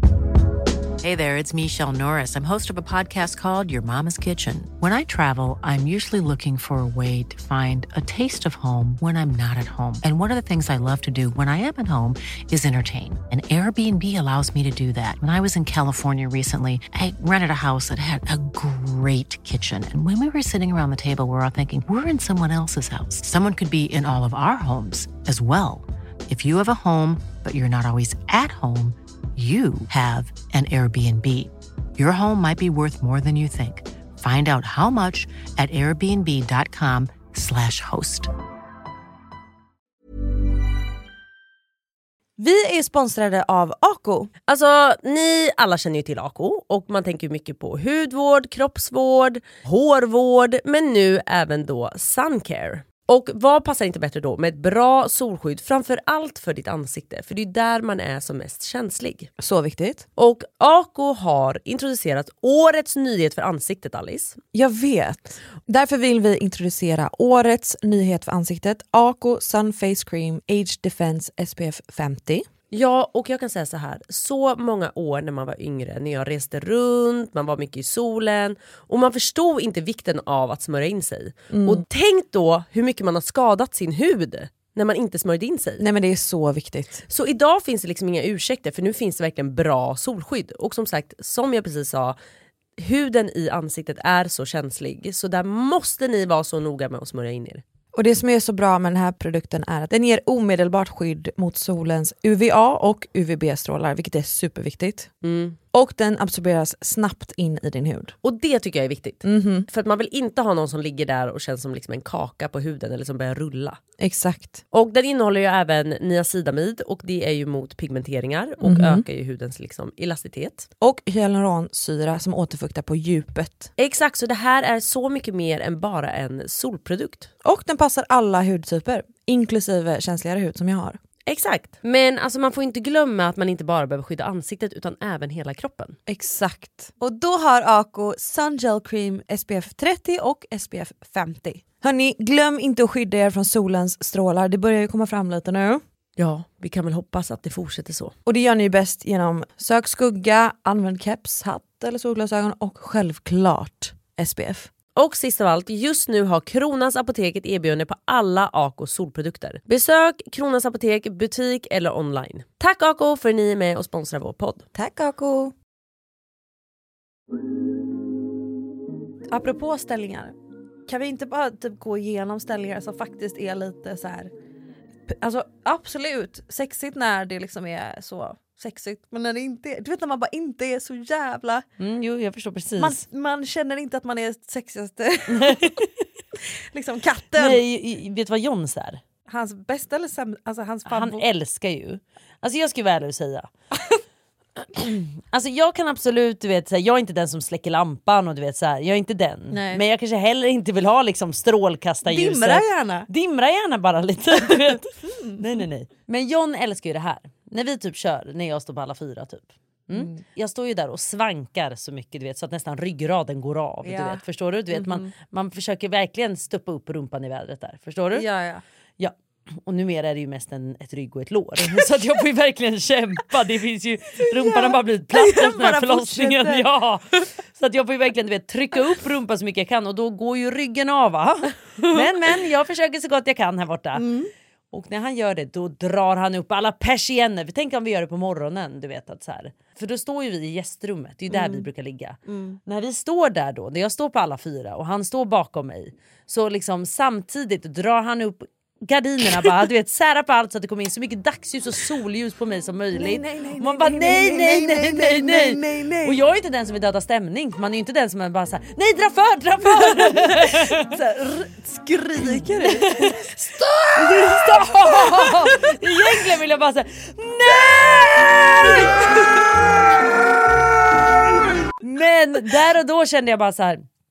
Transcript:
Hey there, it's Michelle Norris. I'm host of a podcast called Your Mama's Kitchen. When I travel, I'm usually looking for a way to find a taste of home when I'm not at home. And one of the things I love to do when I am at home is entertain. And Airbnb allows me to do that. When I was in California recently, I rented a house that had a great kitchen. And when we were sitting around the table, we're all thinking, we're in someone else's house. Someone could be in all of our homes as well. If you have a home, but you're not always at home, you have an Airbnb. Your home might be worth more than you think. Find out how much at airbnb.com/slash host. Vi är sponsrade av Ako. Alltså ni alla känner ju till Ako och man tänker ju mycket på hudvård, kroppsvård, hårvård men nu även då suncare. Och vad passar inte bättre då med ett bra solskydd framför allt för ditt ansikte för det är ju där man är som mest känslig. Så viktigt. Och Ako har introducerat årets nyhet för ansiktet Alice. Jag vet. Därför vill vi introducera årets nyhet för ansiktet, Ako Sun Face Cream Age Defense SPF 50. Ja, och jag kan säga så här. Så många år när man var yngre, när jag reste runt, man var mycket i solen och man förstod inte vikten av att smörja in sig. Och tänk då hur mycket man har skadat sin hud när man inte smörjde in sig. Nej men det är så viktigt. Så idag finns det liksom inga ursäkter för nu finns det verkligen bra solskydd. Och som sagt, som jag precis sa, huden i ansiktet är så känslig så där måste ni vara så noga med att smörja in er. Och det som är så bra med den här produkten är att den ger omedelbart skydd mot solens UVA och UVB-strålar, vilket är superviktigt. Och den absorberas snabbt in i din hud. Och det tycker jag är viktigt. För att man vill inte ha någon som ligger där och känns som liksom en kaka på huden eller som börjar rulla. Exakt. Och den innehåller ju även niacidamid och det är ju mot pigmenteringar och ökar ju hudens liksom elastitet. Och hyaluronsyra som återfuktar på djupet. Exakt, så det här är så mycket mer än bara en solprodukt. Och den passar alla hudtyper, inklusive känsligare hud som jag har. Exakt. Men alltså man får inte glömma att man inte bara behöver skydda ansiktet utan även hela kroppen. Exakt. Och då har Ako Sun Gel Cream SPF 30 och SPF 50. Hörni, glöm inte att skydda er från solens strålar. Det börjar ju komma fram lite nu. Ja, vi kan väl hoppas att det fortsätter så. Och det gör ni ju bäst genom sök skugga, använd keps, hatt eller solglasögon och självklart SPF. Och sist av allt, just nu har Kronans Apotek ett erbjudande på alla Ako solprodukter. Besök Kronans Apotek, butik eller online. Tack Ako för att ni är med och sponsrar vår podd. Tack Ako! Apropå ställningar, kan vi inte bara typ gå igenom ställningar som faktiskt är lite så här. Alltså absolut sexigt när det liksom är så sexigt men när det inte är, du vet när man bara inte är så jävla Mm, jo, jag förstår precis. Man, man känner inte att man är sexigaste liksom katten. Nej, i- i- vet du vad Johns är? Hans bästa eller sämsta, alltså hans Han favvo. älskar ju. Alltså jag ska vara ärlig och säga. Alltså jag kan absolut, du vet, så här, jag är inte den som släcker lampan och du vet så här, jag är inte den. Nej. Men jag kanske heller inte vill ha liksom strålkastarljuset. Dimra gärna. Mm. Dimra gärna bara lite. Du vet. nej nej nej. Men John älskar ju det här. När vi typ kör, när jag står på alla fyra typ. Mm. Jag står ju där och svankar så mycket du vet så att nästan ryggraden går av. Ja. Mhm. Du vet, förstår du? du vet, man, man försöker verkligen stoppa upp rumpan i vädret där. Förstår du? Ja, ja. Ja. Och numera är det ju mest en, ett rygg och ett lår. Så att jag får ju verkligen kämpa. Det finns ju, rumpan har bara blivit platt efter den Bara här förlossningen. fortsätter. Ja. Så att jag får ju verkligen du vet, trycka upp rumpan så mycket jag kan och då går ju ryggen av. Va? Men men, jag försöker så gott jag kan här borta. Mm. Och när han gör det då drar han upp alla persienner. För Tänk om vi gör det på morgonen. du vet att så här. För då står ju vi i gästrummet, det är ju Mm. där vi brukar ligga. När vi står där då, när jag står på alla fyra och han står bakom mig. Så liksom samtidigt drar han upp gardinerna bara, du vet sära på allt så att det kommer in så mycket dagsljus och solljus på mig som möjligt. Nej, nej, nej, och man nej, bara nej, nej nej nej nej nej nej, nej. Och jag är ju inte den som vill döda stämning. Man är ju inte den som är bara såhär nej dra för, dra för! Så här, r- skriker du? Stopp! Egentligen vill jag bara säga NEJ! Men där och då kände jag bara så här.